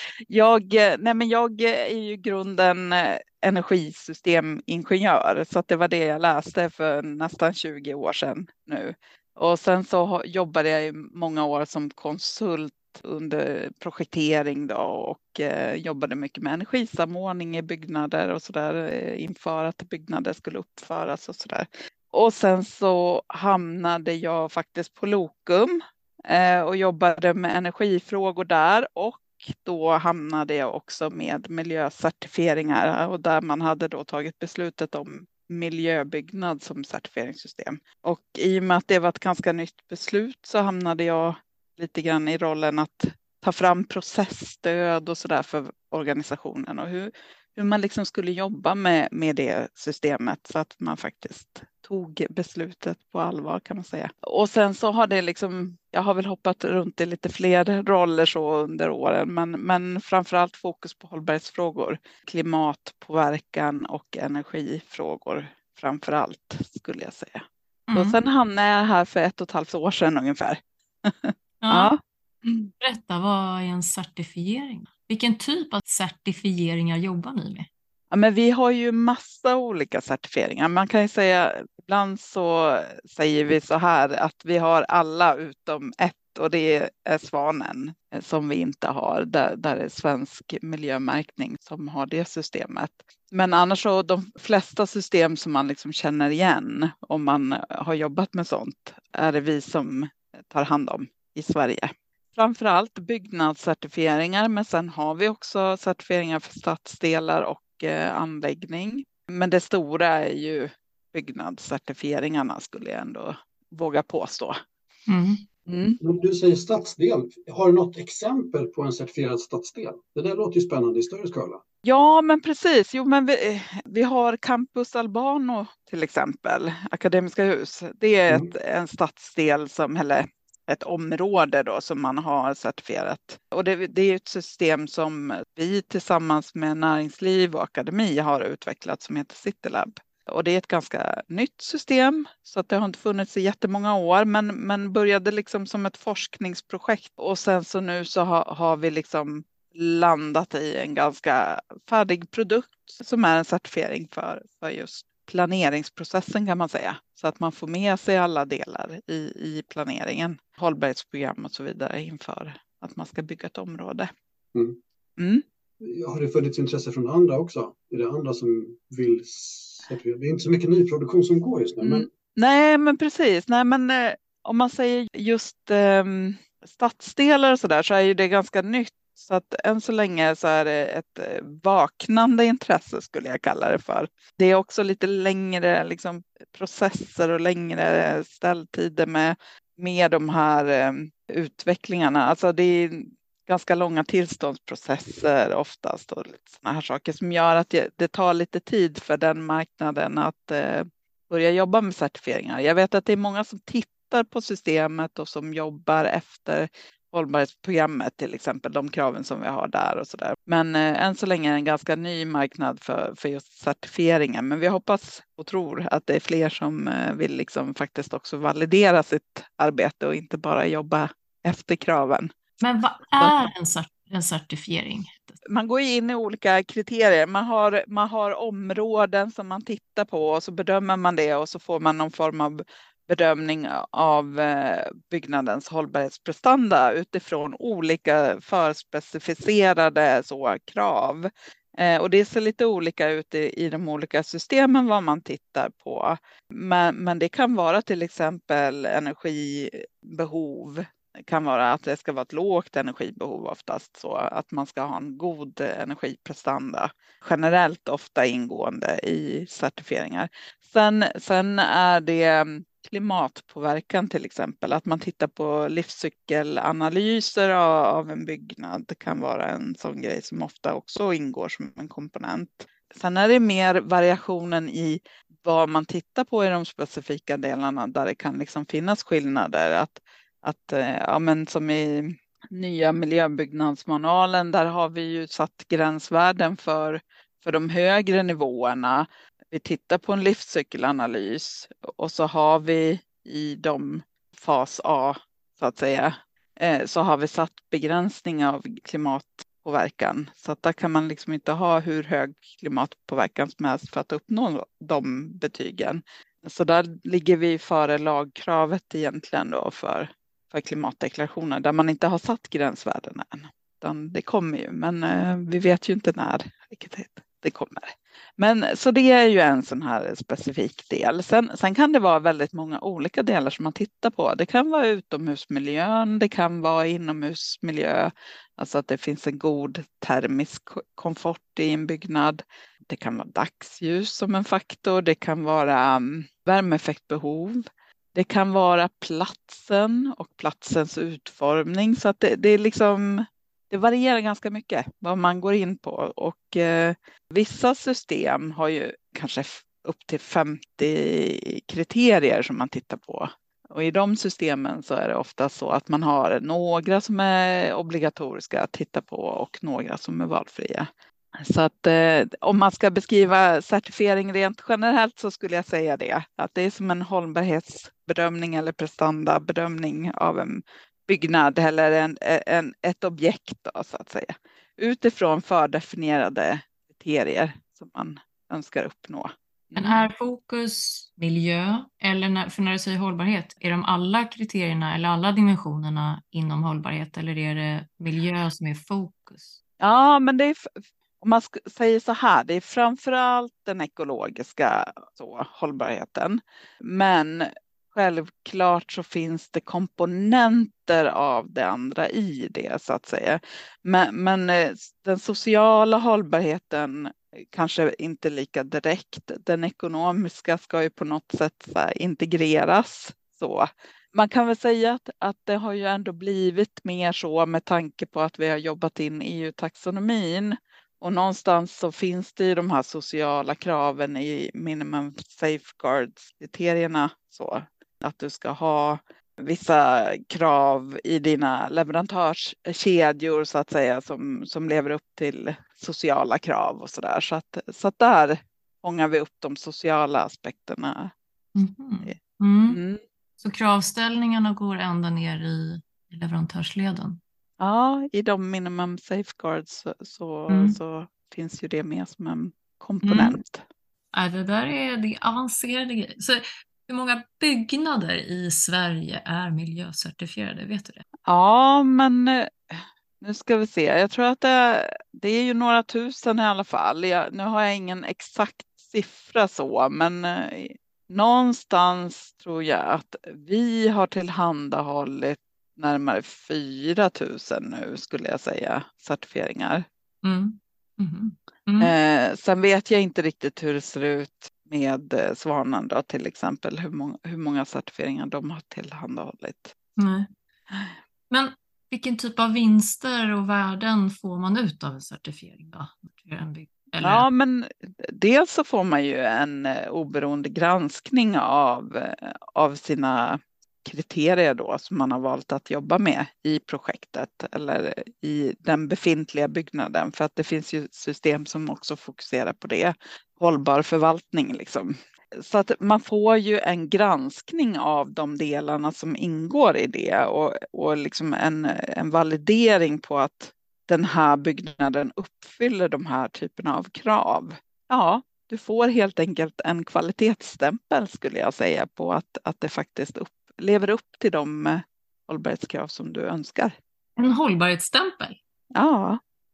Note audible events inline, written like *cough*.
Jag, eh, nej men jag är ju grunden energisystemingenjör, så att det var det jag läste för nästan 20 år sedan nu. Och sen så jobbade jag i många år som konsult under projektering då och eh, jobbade mycket med energisamordning i byggnader och så där eh, inför att byggnader skulle uppföras och så där. Och sen så hamnade jag faktiskt på Lokum eh, och jobbade med energifrågor där och då hamnade jag också med miljöcertifieringar och där man hade då tagit beslutet om miljöbyggnad som certifieringssystem. Och i och med att det var ett ganska nytt beslut så hamnade jag lite grann i rollen att ta fram processstöd och så där för organisationen och hur, hur man liksom skulle jobba med, med det systemet så att man faktiskt tog beslutet på allvar kan man säga. Och sen så har det liksom, jag har väl hoppat runt i lite fler roller så under åren, men, men framför allt fokus på hållbarhetsfrågor, klimatpåverkan och energifrågor framför allt skulle jag säga. Mm. Och sen hamnade jag här för ett och ett halvt år sedan ungefär. *laughs* Ja. ja. Berätta, vad är en certifiering? Vilken typ av certifieringar jobbar ni med? Ja, men vi har ju massa olika certifieringar. Man kan ju säga, ibland så säger vi så här att vi har alla utom ett och det är Svanen eh, som vi inte har. Där, där är svensk miljömärkning som har det systemet. Men annars så de flesta system som man liksom känner igen om man har jobbat med sånt är det vi som tar hand om i Sverige. Framför allt byggnadscertifieringar, men sen har vi också certifieringar för stadsdelar och eh, anläggning. Men det stora är ju byggnadscertifieringarna skulle jag ändå våga påstå. Mm. Mm. Du säger stadsdel. Har du något exempel på en certifierad stadsdel? Det där låter ju spännande i större skala. Ja, men precis. Jo, men vi, vi har Campus Albano till exempel, Akademiska hus. Det är mm. ett, en stadsdel som, eller ett område då som man har certifierat. Och det, det, är ett system som vi tillsammans med näringsliv och akademi har utvecklat som heter Citylab. Och det är ett ganska nytt system så att det har inte funnits i jättemånga år men, men började liksom som ett forskningsprojekt och sen så nu så ha, har vi liksom landat i en ganska färdig produkt som är en certifiering för, för just planeringsprocessen kan man säga. Så att man får med sig alla delar i, i planeringen, hållbarhetsprogram och så vidare inför att man ska bygga ett område. Mm. Mm. Har det funnits intresse från andra också? Är det andra som vill det är inte så mycket nyproduktion som går just nu. Men... Mm. Nej, men precis. Nej, men eh, om man säger just eh, stadsdelar och så där så är ju det ganska nytt. Så att än så länge så är det ett eh, vaknande intresse skulle jag kalla det för. Det är också lite längre liksom, processer och längre ställtider med, med de här eh, utvecklingarna. Alltså det är ganska långa tillståndsprocesser oftast och sådana här saker som gör att det tar lite tid för den marknaden att eh, börja jobba med certifieringar. Jag vet att det är många som tittar på systemet och som jobbar efter hållbarhetsprogrammet, till exempel de kraven som vi har där och så där. Men eh, än så länge är det en ganska ny marknad för, för just certifieringen. Men vi hoppas och tror att det är fler som eh, vill liksom faktiskt också validera sitt arbete och inte bara jobba efter kraven. Men vad är en, cert en certifiering? Man går in i olika kriterier. Man har, man har områden som man tittar på och så bedömer man det och så får man någon form av bedömning av eh, byggnadens hållbarhetsprestanda utifrån olika förspecificerade så, krav. Eh, och det ser lite olika ut i, i de olika systemen vad man tittar på. Men, men det kan vara till exempel energibehov Det kan vara att det ska vara ett lågt energibehov oftast så att man ska ha en god energiprestanda generellt ofta ingående i certifieringar. Sen, sen är det klimatpåverkan till exempel, att man tittar på livscykelanalyser av, en byggnad det kan vara en sån grej som ofta också ingår som en komponent. Sen är det mer variationen i vad man tittar på i de specifika delarna där det kan liksom finnas skillnader. Att att eh, ja, men som i nya miljöbyggnadsmanualen, där har vi ju satt gränsvärden för, för de högre nivåerna. Vi tittar på en livscykelanalys och så har vi i de fas A så att säga, eh, så har vi satt begränsning av klimatpåverkan. Så att där kan man liksom inte ha hur hög klimatpåverkan som helst för att uppnå de betygen. Så där ligger vi före lagkravet egentligen då för för klimatdeklarationer där man inte har satt gränsvärdena än. Utan det kommer ju, men eh, vi vet ju inte när riktigt det kommer. Men så det är ju en sån här specifik del. Sen, sen kan det vara väldigt många olika delar som man tittar på. Det kan vara utomhusmiljön, det kan vara inomhusmiljö, alltså att det finns en god termisk komfort i en byggnad. Det kan vara dagsljus som en faktor, det kan vara mm, värmeeffektbehov. Det kan vara platsen och platsens utformning så att det, det är liksom det varierar ganska mycket vad man går in på och eh, vissa system har ju kanske upp till 50 kriterier som man tittar på. Och i de systemen så är det ofta så att man har några som är obligatoriska att titta på och några som är valfria. Så att eh, om man ska beskriva certifiering rent generellt så skulle jag säga det. Att det är som en hållbarhetsbedömning eller prestandabedömning av en byggnad eller en, en, ett objekt då, så att säga. Utifrån fördefinierade kriterier som man önskar uppnå. Men är fokus miljö eller när, för när du säger hållbarhet, är de alla kriterierna eller alla dimensionerna inom hållbarhet eller är det miljö som är fokus? Ja, men det är, om man säger så här, det är framför allt den ekologiska så, hållbarheten. Men självklart så finns det komponenter av det andra i det så att säga. Men, men eh, den sociala hållbarheten eh, kanske inte lika direkt. Den ekonomiska ska ju på något sätt så här, integreras. Så. Man kan väl säga att, att det har ju ändå blivit mer så med tanke på att vi har jobbat in EU-taxonomin. Och någonstans så finns det ju de här sociala kraven i minimum safeguards-kriterierna. Så att du ska ha vissa krav i dina leverantörskedjor så att säga som, som lever upp till sociala krav och så där. Så att, så att där fångar vi upp de sociala aspekterna. Mhm. Mm. Mm. Så kravställningarna går ända ner i, i leverantörsleden? Ja, i de minimum safeguards så, så, Mm. så finns ju det med som en komponent. Ja, det där är, det är avancerade grejer. Så hur många byggnader i Sverige är miljöcertifierade? Vet du det? Ja, men eh, nu ska vi se. Jag tror att det, det är ju några tusen i alla fall. Jag, nu har jag ingen exakt siffra så, men eh, någonstans tror jag att vi har tillhandahållit närmare 4 000 nu skulle jag säga certifieringar. Mm. Mhm. Mm. Eh, sen vet jag inte riktigt hur det ser ut med eh, Svanen då, till exempel, hur många, hur många certifieringar de har tillhandahållit. Nej. Men vilken typ av vinster och värden får man ut av en certifiering då? Eller, Ja, men dels så får man ju en eh, oberoende granskning av, eh, av sina kriterier då som man har valt att jobba med i projektet eller i den befintliga byggnaden för att det finns ju system som också fokuserar på det. Hållbar förvaltning liksom. Så att man får ju en granskning av de delarna som ingår i det och, och liksom en, en validering på att den här byggnaden uppfyller de här typerna av krav. Ja, du får helt enkelt en kvalitetsstämpel skulle jag säga på att, att det faktiskt upp, lever upp till de eh, hållbarhetskrav som du önskar. En hållbarhetsstämpel? Ja,